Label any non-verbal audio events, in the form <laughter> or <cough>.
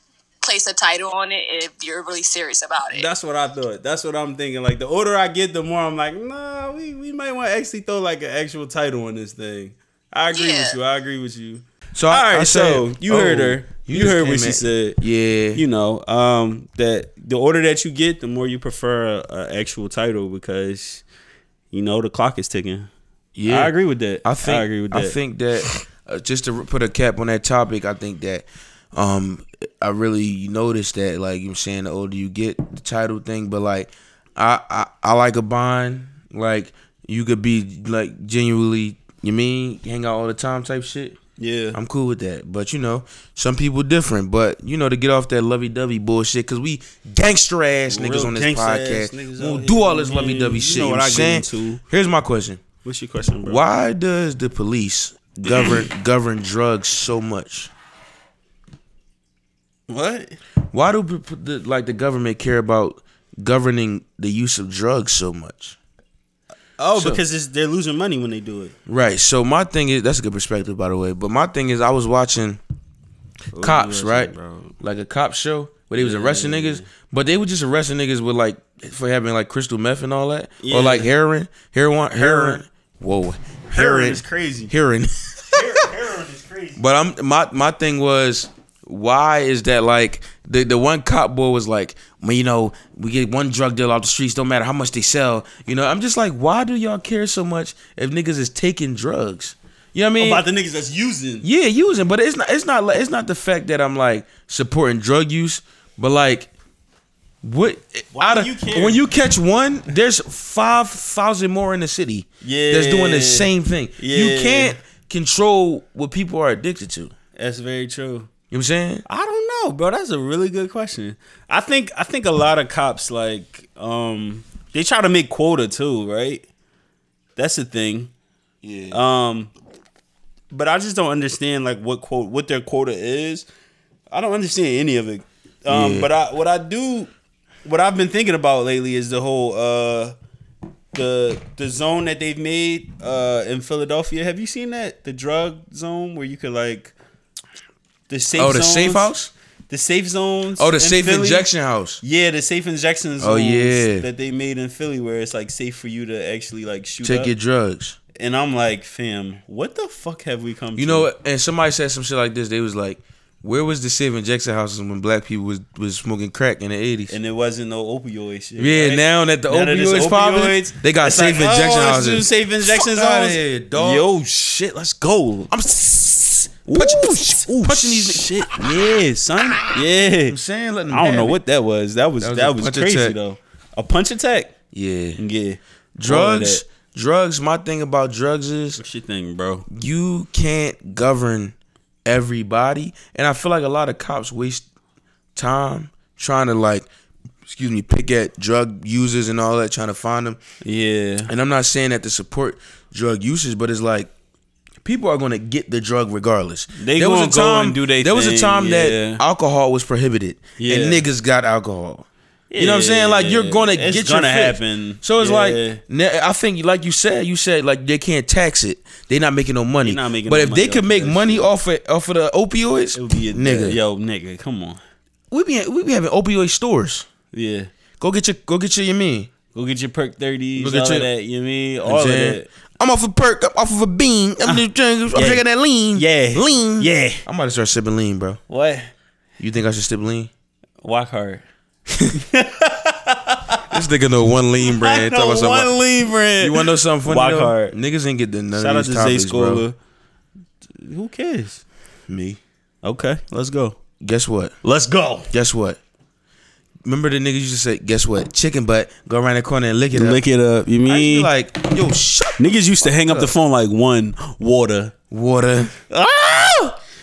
place a title on it if you're really serious about it. That's what I thought. That's what I'm thinking. Like the older I get, the more I'm like, nah, we, we might want to actually throw like an actual title on this thing. I agree with Yeah. you. I agree with you. So All right, I so said- you heard oh, her. You, just heard came what she in. said. Yeah. You know, um, that the older that you get, the more you prefer a, a actual title because you know the clock is ticking. yeah. I agree with that. I think I agree with that. I think that uh, just to put a cap on that topic, I think that um I really noticed that like you know what I'm saying the older you get the title thing, but like I I, I like a bond like you could be like genuinely you mean hang out all the time type shit. yeah. I'm cool with that, but you know some people different. But you know to get off that lovey dovey bullshit because we gangster ass Real niggas on this gangsta ass podcast. niggas We'll out do here, all this man. lovey dovey You shit. know you what know I what I'm get saying? into. Here's my question. What's your question, bro? Why does the police govern <clears throat> govern drugs so much? What? Why do p- p- the, like the government care about governing the use of drugs so much? Oh, So- because it's, they're losing money when they do it. Right. So my thing is that's a good perspective by the way. But my thing is I was watching cops, Oh, you right? arrested, bro. Like a cop show where they was arresting niggas, but they were just arresting niggas with like for having like crystal meth and all that, Yeah. or like heroin, heroin, heroin. Whoa, Heroin is crazy. Heroin. <laughs> Heroin is crazy. But I'm my my thing was why is that like the the one cop boy was like well, you know we get one drug deal off the streets don't matter how much they sell you know I'm just like why do y'all care so much if niggas is taking drugs You know what I mean? about the niggas that's using. Yeah, using, but it's not it's not like- it's not the fact that I'm like supporting drug use, but like what Why out do of, you care? when you catch one, there's five thousand more in the city that's doing Yeah. the same thing. Yeah. You can't control what people are addicted to. You know That's very true. what I'm saying? I don't know, bro. That's a really good question. I think I think a lot of cops like um they try to make quota too, right? That's the thing. Yeah. Um but I just don't understand like what quote what their quota is. I don't understand any of it. Um Yeah. but I what I do what I've been thinking about lately is the whole uh the the zone that they've made uh in Philadelphia. Have you seen that? The drug zone where you could like the safe oh, the zones? safe house? the safe zones. Oh, the in safe Philly. injection house. Yeah, the safe injection zones Oh, yeah. that they made in Philly, where it's like safe for you to actually like shoot Take up. your drugs. and I'm like, fam, what the fuck have we come? You to? know, what? and somebody said some shit like this. They was like, "Where was the safe injection houses when black people was, was smoking crack in the '80s?" and it wasn't no opioid shit. Yeah, right? now that the Now that it's opioids popping, opioioids, they got it's safe like, oh, injection let's do houses. safe injection Fuck outta zones. here, dog. Yo, shit, let's go. I'm s- punching, Ooh, punching these. shit. Yeah, son. Yeah. I'm saying, let them I don't have know it. what that was. That was That that was was, a punch crazy attack. though. A punch attack. Yeah, Yeah. drugs. All of Drugs. My thing about drugs is that. What you think, bro? you can't govern everybody, and I feel like a lot of cops waste time trying to like, excuse me, pick at drug users and all that, trying to find them. Yeah. and I'm not saying that to support drug usage, but it's like people are gonna get the drug regardless. They gonna go and do they There was a thing, time yeah. that alcohol was prohibited, Yeah. and niggas got alcohol. You know what I'm saying? Like you're gonna It's get gonna your fix. happen. So it's Yeah. like ne- I think, like you said, you said like they can't tax it. They not making no money. They not making but no if money they could off make that money off of, off of the opioids, It would be a nigga, Yo, nigga, come on. we be we be having opioid stores. Yeah. Go get your go get your you mean. Go get your perk 30s, Look all at of you. that, you mean? You know All what of I'm saying? that. I'm off a perk. I'm off of a bean. I'm, just drinking, I'm Uh, yeah. drinking that lean. Yeah. lean. Yeah. I'm about to start sipping lean, bro. What? You think I should sip lean? Walk hard. This nigga know one lean <laughs> brand. Talk about something. lean brand. You want to know something funny? Walk though? hard. Niggas ain't get the none Shout of out to these Zay topics, bro. Scola. Who cares? Me. Okay, let's go. Guess what? Let's go. Guess what? Remember the niggas used to say, "Guess what? Chicken butt. Go around the corner and lick it up." Lick it up. I You used to be mean? like, yo, shut Niggas used to hang up the phone like one water. water. Ah!